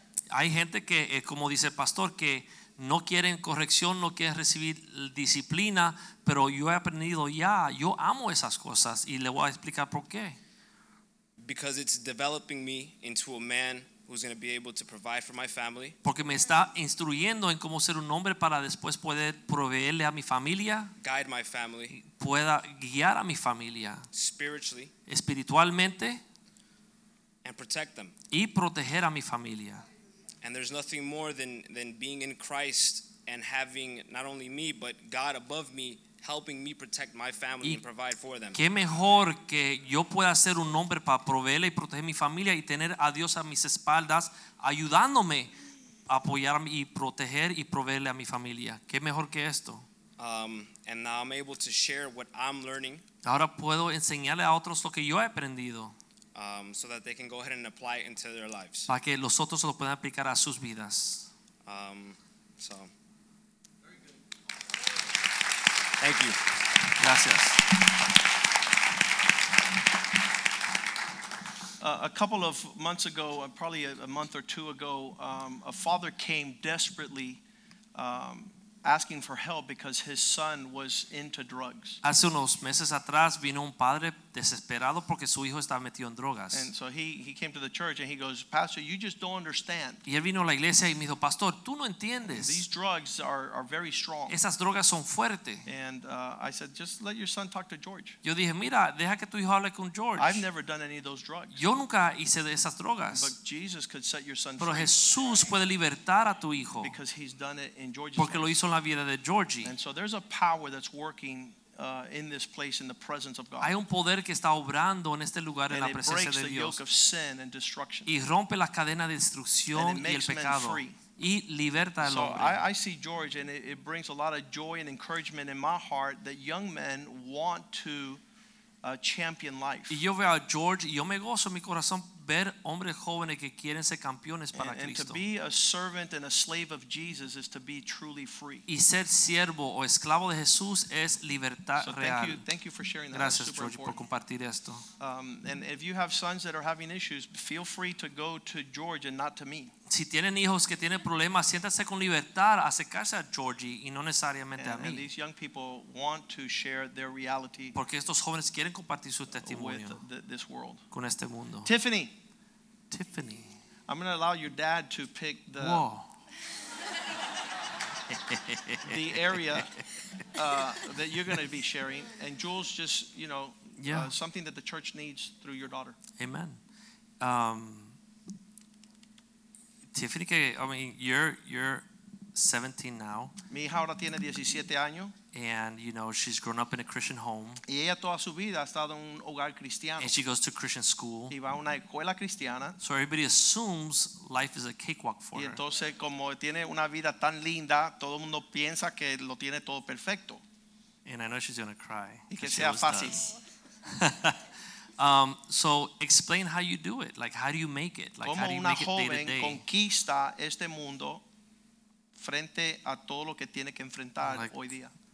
Hay gente que, eh, como dice el pastor, que no quieren corrección, no quieren recibir disciplina, pero yo he aprendido ya, yo amo esas cosas y le voy a explicar por qué. Because it's developing me into a man who's going to be able to provide for my family, Porque me está instruyendo en cómo ser un hombre para después poder proveerle a mi familia, guide my family pueda guiar a mi familia spiritually, espiritualmente and protect them. y proteger a mi familia. And there's nothing more than, than being in Christ and having not only me, but God above me helping me protect my family Y- and provide for them. Qué mejor que yo pueda ser un hombre para proveerle y proteger mi familia y tener a Dios a mis espaldas ayudándome a apoyarme y proteger y proveerle a mi familia. Qué mejor que esto. Um, and now I'm able to share what I'm learning Ahora puedo enseñarle a otros lo que yo he aprendido um, so that they can go ahead and apply it into their lives. para que los otros lo puedan aplicar a sus vidas. Um, so. Thank you. Gracias. Uh, a couple of months ago, uh, probably a, a month or two ago, um, a father came desperately um, asking for help because his son was into drugs. Hace unos meses atrás vino un padre desesperado porque su hijo estaba metido en And drogas. so he, he came to the church and he goes, Pastor, you just don't understand. Y él vino a la iglesia y me dijo, pastor, tú no These entiendes. drugs are, are very strong. Esas drogas son fuertes. And uh, I said, just let your son talk to George. Yo dije, mira, deja que tu hijo hable con George. I've never done any of those drugs. Yo nunca hice de esas But drogas. Jesus could set your son Pero free Jesús puede libertar a tu hijo because he's done it in George's porque life. lo hizo en la vida de Georgie. And so there's a power that's working uh, in this place in the presence of God. Hay un poder que está obrando en este lugar en and la it presencia breaks de the yoke Dios of sin and destruction. y rompe las cadenas de And destrucción it y el makes men pecado free. y liberta al So hombre. I, I see George, and it, it brings a lot of joy and encouragement in my heart that young men want to uh, champion life. Y yo veo a George y yo me gozo en mi corazón ver hombres jóvenes que quieren ser campeones And, para and to Cristo. be a servant and a slave of Jesus is to be truly free. Y ser siervo o esclavo de Jesús es libertad So thank you, real. thank you for sharing that. That's Gracias super George por important. compartir esto. Um, and if you have sons that are having issues, feel free to go to George and not to me. Si tienen hijos que tienen problemas, siéntase con libertad, a acercarse a Georgie y no necesariamente And, a and mí. these young people want to share their reality Porque estos jóvenes quieren compartir su with testimonio th- this world. con este mundo. Tiffany. Tiffany. I'm going to allow your dad to pick the Wow. the area uh, that you're going to be sharing. And Jules, just you know, Yeah. uh, something that the church needs through your daughter. Amen. Um, Tiffany, que, I mean, you're you're 17 now, Mi hija ahora tiene 17 años and you know she's grown up in a Christian home, y ella toda su vida ha estado en un hogar cristiano and she goes to Christian school. y va a una escuela cristiana. So everybody assumes life is a cakewalk for Y her. entonces, como tiene una vida tan linda, todo el mundo piensa que lo tiene todo perfecto And I know she's gonna cry. y que 'cause she sea always fácil. does. um, so explain how you do it. Like how do you make it? Like how Como do you una make it day to joven day? conquista este mundo frente a todo lo que tiene que enfrentar Like, hoy día.